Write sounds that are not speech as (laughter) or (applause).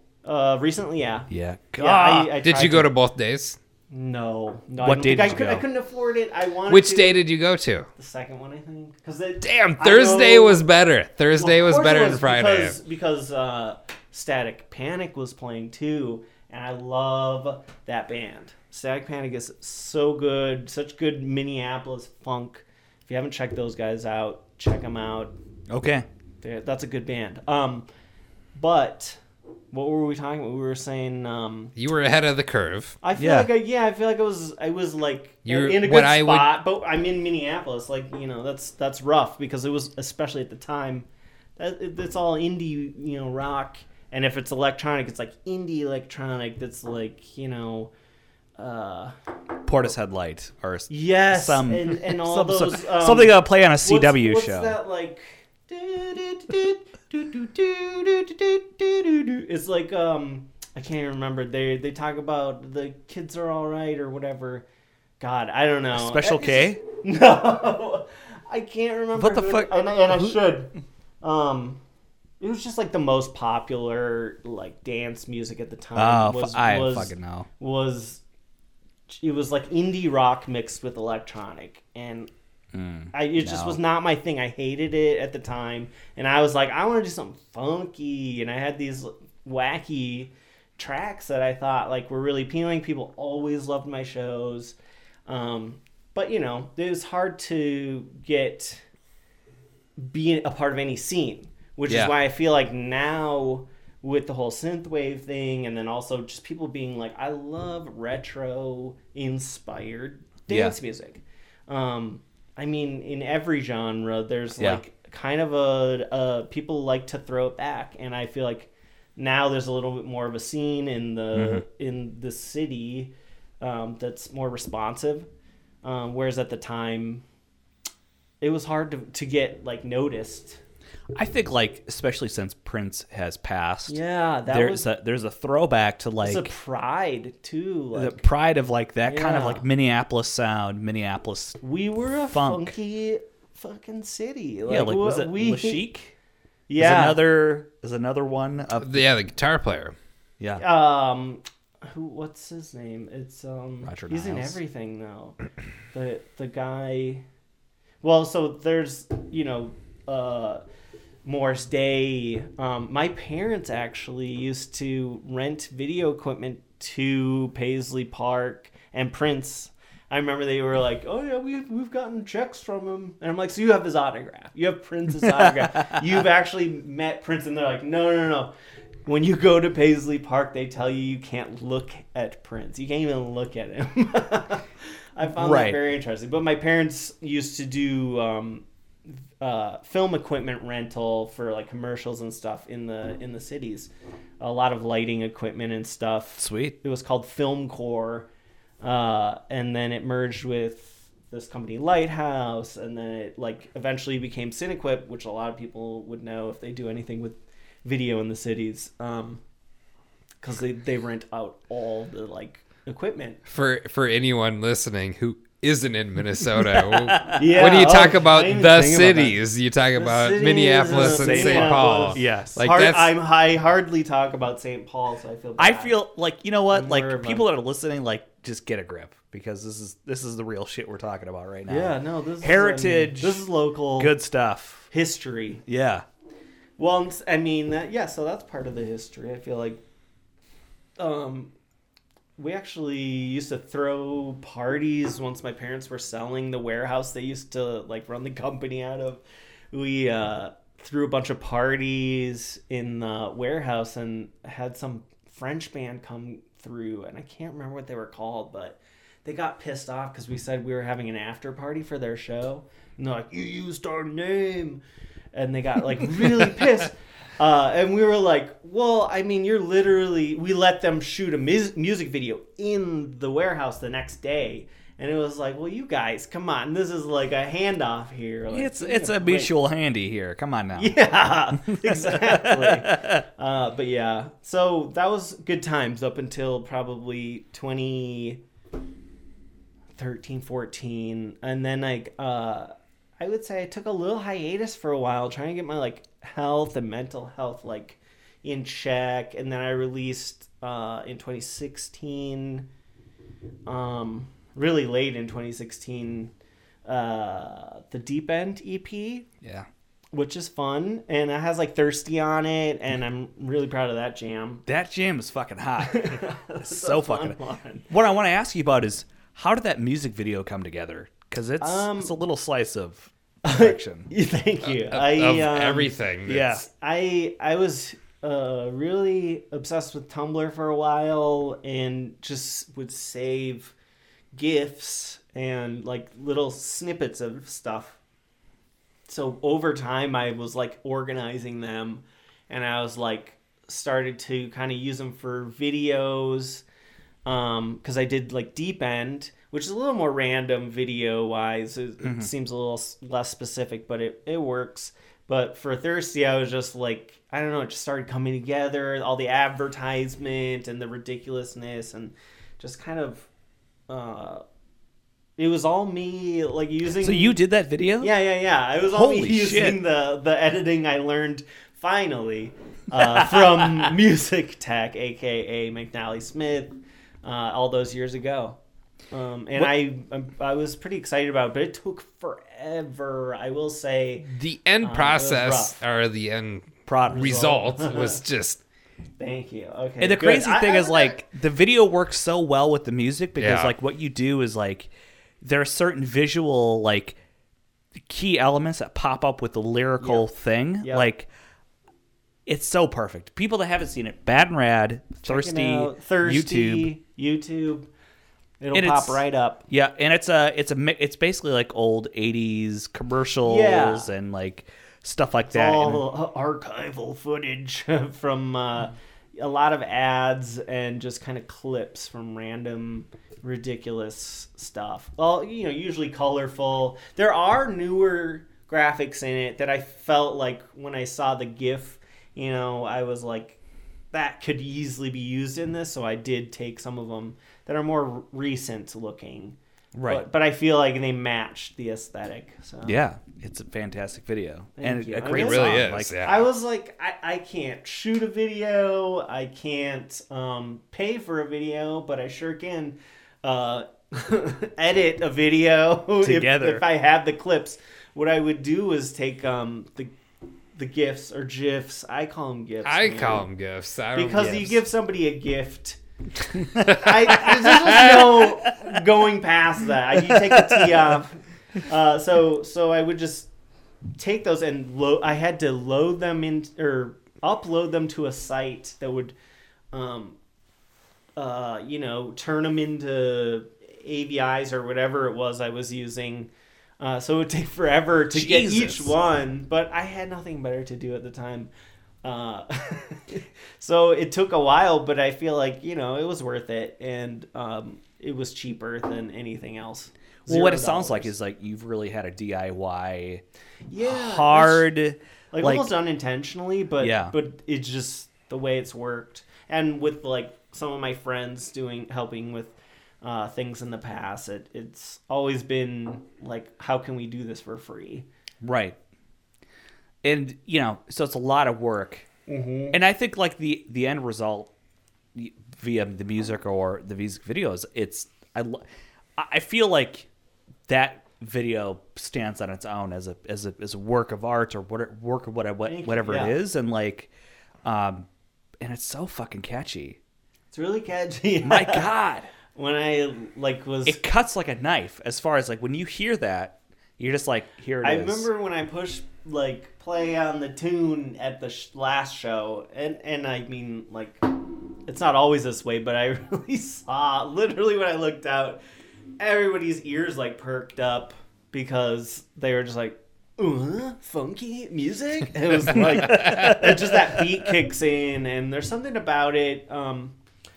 Uh, recently, yeah. Yeah. Yeah, I, I Did you go to both days? No, no. What don't day think I, did you could, I couldn't afford it. I wanted Which to. day did you go to? The second one, I think. Because Damn, Thursday was better. Thursday Well, was of course it better than Friday. because because uh, Static Panic was playing too, and I love that band. Static Panic is so good, such good Minneapolis funk. If you haven't checked those guys out, check them out. Okay. They're, that's a good band. Um, but what were we talking about? We were saying. Um, You were ahead of the curve. I feel Yeah. like I, yeah, I feel like I was I was like You're- in a good what I would- spot, but I'm in Minneapolis. Like you know, that's that's rough because it was especially at the time. That it, it's all indie, you know, rock, and if it's electronic, it's like indie electronic. That's like you know, uh, Portishead Light or s- yes, some and, and (laughs) all some- those some- um, something I'll play on a what's- CW what's show. that like? It's like um I can't even remember. They they talk about the kids are all right or whatever. God, I don't know. Special K. (laughs) no, I can't remember. What the who- fuck? And, and I should. Um, it was just like the most popular like dance music at the time. Oh, was, I was, fucking know. was it was like indie rock mixed with electronic and I, it just was not my thing. I hated it at the time, and I was like, I want to do something funky, and I had these wacky tracks that I thought like were really appealing. People always loved my shows, um, but you know, it was hard to get be a part of any scene, which Yeah. is why I feel like now with the whole synthwave thing, and then also just people being like, I love retro inspired dance music. Um, I mean, in every genre, there's Yeah. like kind of a, a people like to throw it back, and I feel like now there's a little bit more of a scene in the in the city um, that's more responsive. Um, whereas at the time, it was hard to, to get like noticed. I think like especially since Prince has passed. Yeah, that there's was a there's a throwback to like a pride too. the pride of like that kind of like Minneapolis sound, Minneapolis. we were a funk. funky fucking city. Like, yeah, like was it we? Le Chic? Is Yeah. another is another one of Yeah, the guitar player. yeah. Um, who? What's his name? It's um. Roger he's in everything though. the the guy. Well, so there's you know, uh, Morris Day. Um, my parents actually used to rent video equipment to Paisley Park and Prince. I remember they were like, "Oh yeah, we've we've gotten checks from him," and I'm like, "So you have his autograph? You have Prince's autograph? (laughs) You've actually met Prince?" And they're like, "No, no, no." When you go to Paisley Park, they tell you you can't look at Prince. You can't even look at him. (laughs) I found Right. that very interesting. But my parents used to do um, uh, film equipment rental for like commercials and stuff in the in the cities. A lot of lighting equipment and stuff. Sweet. It was called Film Core. uh, and then it merged with this company Lighthouse, and then it like eventually became Cinequip, which a lot of people would know if they do anything with video in the cities, because they they rent out all the like equipment. For for anyone listening who isn't in Minnesota, (laughs) Yeah, when you oh, talk I about the think about cities, you talk about Minneapolis and and St. St. Paul. Paul. Yes. Like Hard, that's I'm I hardly talk about St. Paul, so I feel. I feel like you know what, I'm like more of a- people that are listening, like just get a grip because this is this is the real shit we're talking about right now. Yeah, no, this Heritage. Is, I mean, this is local good stuff. history. Yeah, Well, I mean, that, yeah. So that's part of the history. I feel like, um, we actually used to throw parties once my parents were selling the warehouse they used to like run the company out of. We uh, threw a bunch of parties in the warehouse and had some French band come through, and I can't remember what they were called, but they got pissed off because we said we were having an after party for their show, and they're like, "You used our name," and they got like really (laughs) pissed. Uh, and we were like, well, I mean, you're literally, we let them shoot a mus- music video in the warehouse the next day. And it was like, well, you guys, come on. This is like a handoff here. Like, it's it's a mutual handy here. Come on now. Yeah, (laughs) exactly. uh, but yeah, so that was good times up until probably 2013, 14. And then, like, uh, I would say I took a little hiatus for a while trying to get my, like, health and mental health, like, in check. And then I released uh, in 2016, um, really late in 2016, uh, the Deep End EP Yeah. which is fun and it has like thirsty on it and i'm really proud of that jam That jam is fucking hot. (laughs) It's so fucking- one. what I want to ask you about is how did that music video come together? Because it's Um, it's a little slice of perfection. (laughs) thank you of, i of um, everything. yeah. i i was uh really obsessed with tumblr for a while and just would save gifs and like little snippets of stuff so over time i was like organizing them and i was like started to kind of use them for videos um because i did like deep end which is a little more random video wise it, it seems a little less specific but it, it works but for thirsty i was just like i don't know it just started coming together all the advertisement and the ridiculousness and just kind of uh it was all me like using So you did that video? yeah, yeah, yeah. It was all me using shit. the the editing I learned finally uh, from (laughs) Music Tech, aka McNally Smith, uh, all those years ago. Um, and What- I, I I was pretty excited about it, but it took forever. I will say. the end Uh, process rough. or the end Product. result (laughs) was just Thank you. Okay. And the good. crazy I- thing I is was like the video works so well with the music because Yeah. like what you do is like there are certain visual like key elements that pop up with the lyrical Yeah. thing. Yeah. Like it's so perfect. People that haven't seen it, BadnRad, Thirsty, out. Thirsty, YouTube. YouTube. It'll And pop right up. Yeah, and it's a it's a it's basically like old 80s commercials Yeah. and like stuff like It's that. And- all archival footage (laughs) from uh, a lot of ads and just kind of clips from random ridiculous stuff. Well, you know, usually colorful. There are newer graphics in it that I felt like when I saw the GIF, you know, I was like, that could easily be used in this. So I did take some of them that are more recent looking. Right. But, but I feel like they match the aesthetic. So yeah, it's a fantastic video Thank and you. a I great mean, it really song. is. Like, yeah. I was like, I, I can't shoot a video. I can't um, pay for a video, but I sure can uh, (laughs) edit a video (laughs) if- Together. If, I have the clips. What I would do is take um, the the gifs or gifs. I call them gifs. I man. call them gifts. I don't because you give somebody a gift. (laughs) I, there's just no going past that. You take the T off. (laughs) Uh, so so I would just take those and load. I had to load them in or upload them to a site that would, um, uh, you know, turn them into AVIs or whatever it was I was using. Uh, so it would take forever to get each one, but I had nothing better to do at the time. Uh, (laughs) so it took a while, but I feel like you know it was worth it, and um, it was cheaper than anything else. Well, what it sounds like is like you've really had a DIY yeah hard. like, like- almost unintentionally, but Yeah. but it's just the way it's worked, and with like some of my friends doing helping with. Uh, things in the past, it, it's always been like, how can we do this for free? Right. And you know, so it's a lot of work. Mm-hmm. And I think like the the end result via the music or the music videos, it's I I I feel like that video stands on its own as a as a as a work of art or what work of what what whatever yeah. it is, and like, um, and it's so fucking catchy. It's really catchy. My God, when I like was it cuts like a knife. As far as like when you hear that, you're just like, here it is. I remember when I pushed like play on the tune at the sh- last show, and and I mean like it's not always this way, but I (laughs) really saw literally when I looked out, everybody's ears like perked up because they were just like. Uh, funky music. It was like (laughs) just that beat kicks in, and there's something about it. Um,